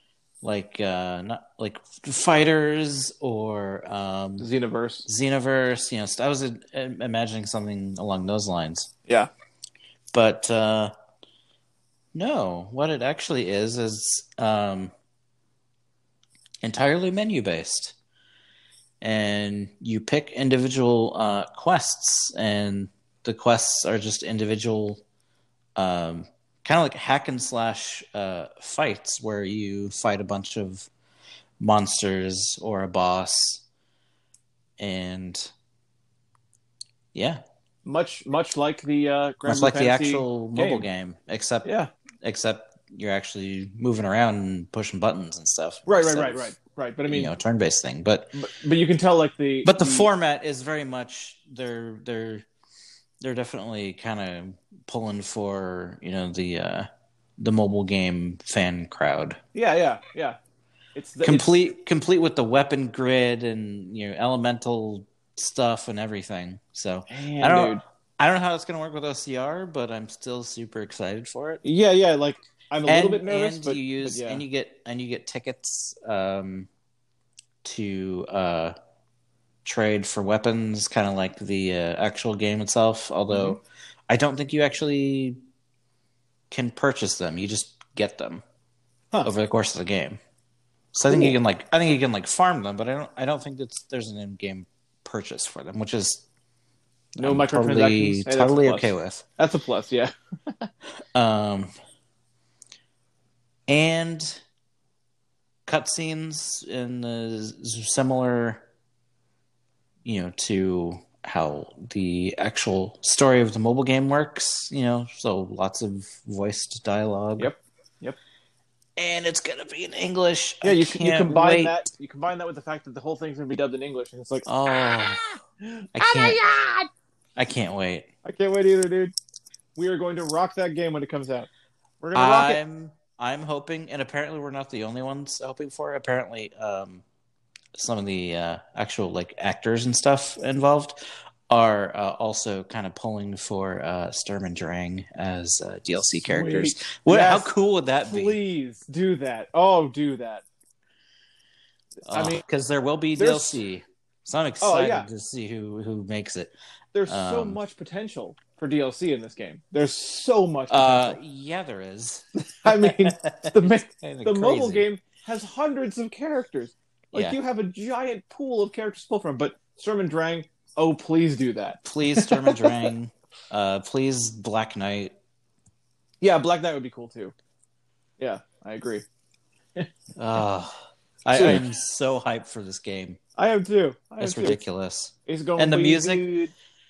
like uh not like fighters or um Xenoverse xenoverse you know st- i was uh, imagining something along those lines yeah but uh No, what it actually is is um, entirely menu based, and you pick individual uh, quests, and the quests are just individual, um, kind of like hack and slash uh, fights where you fight a bunch of monsters or a boss, and yeah, Much much like the uh, Grand much like the Fantasy actual mobile game, except Yeah. except you're actually moving around and pushing buttons and stuff. Right, right, instead right, of, right, right. But I mean, you know, turn-based thing. But but, but you can tell like the but the format is very much they're they're they're definitely kind of pulling for you know the uh the mobile game fan crowd. Yeah, yeah, yeah. It's the, complete complete with the weapon grid and you know elemental stuff and everything. So It's, man, I don't dude. I don't know how it's gonna work with OCR, but I'm still super excited for it. Yeah, yeah. Like I'm a little bit nervous, and but you use but yeah. and you get and you get tickets um, to uh, trade for weapons, kind of like the uh, actual game itself. Although Mm-hmm. I don't think you actually can purchase them; you just get them Huh. over the course of the game. So I think you Cool. can like I think you can like farm them, but I don't I don't think that there's an in-game purchase for them, which is no I'm microtransactions. Hey, totally, that's a totally plus. okay with. That's a plus. Yeah. Um, and cutscenes in the s- similar, you know, to how the actual story of the mobile game works. You know, so lots of voiced dialogue. Yep. Yep. And it's gonna be in English. Yeah. I You can't you combine wait. that. You combine that with the fact that the whole thing's gonna be dubbed in English, and it's like "Oh Oh, I Ah, can't. I can't wait. I can't wait either, dude. We are going to rock that game when it comes out. We're gonna rock it. I'm I'm hoping, and apparently we're not the only ones hoping for. it. Apparently, um, some of the uh, actual like actors and stuff involved are uh, also kind of pulling for uh, Sturm and Drang as uh, DLC characters. Sweet. What? Yes. How cool would that be? Please do that. Oh, do that. I mean, because Uh, there will be there's- Oh, DLC, so I'm excited yeah. to see who who makes it. There's so Um, much potential for DLC in this game. There's so much. Uh, Potential. yeah, there is. I mean, the ma- Kinda the mobile crazy. game has hundreds of characters. Like Yeah. you have a giant pool of characters to pull from. But Sturm and Drang, oh please do that. Please, Sturm and Drang. uh, please, Black Knight. Yeah, Black Knight would be cool too. Yeah, I agree. Oh, I, Dude. I'm so hyped for this game. I am too. I It's am ridiculous. Too. It's going And the to be music? good.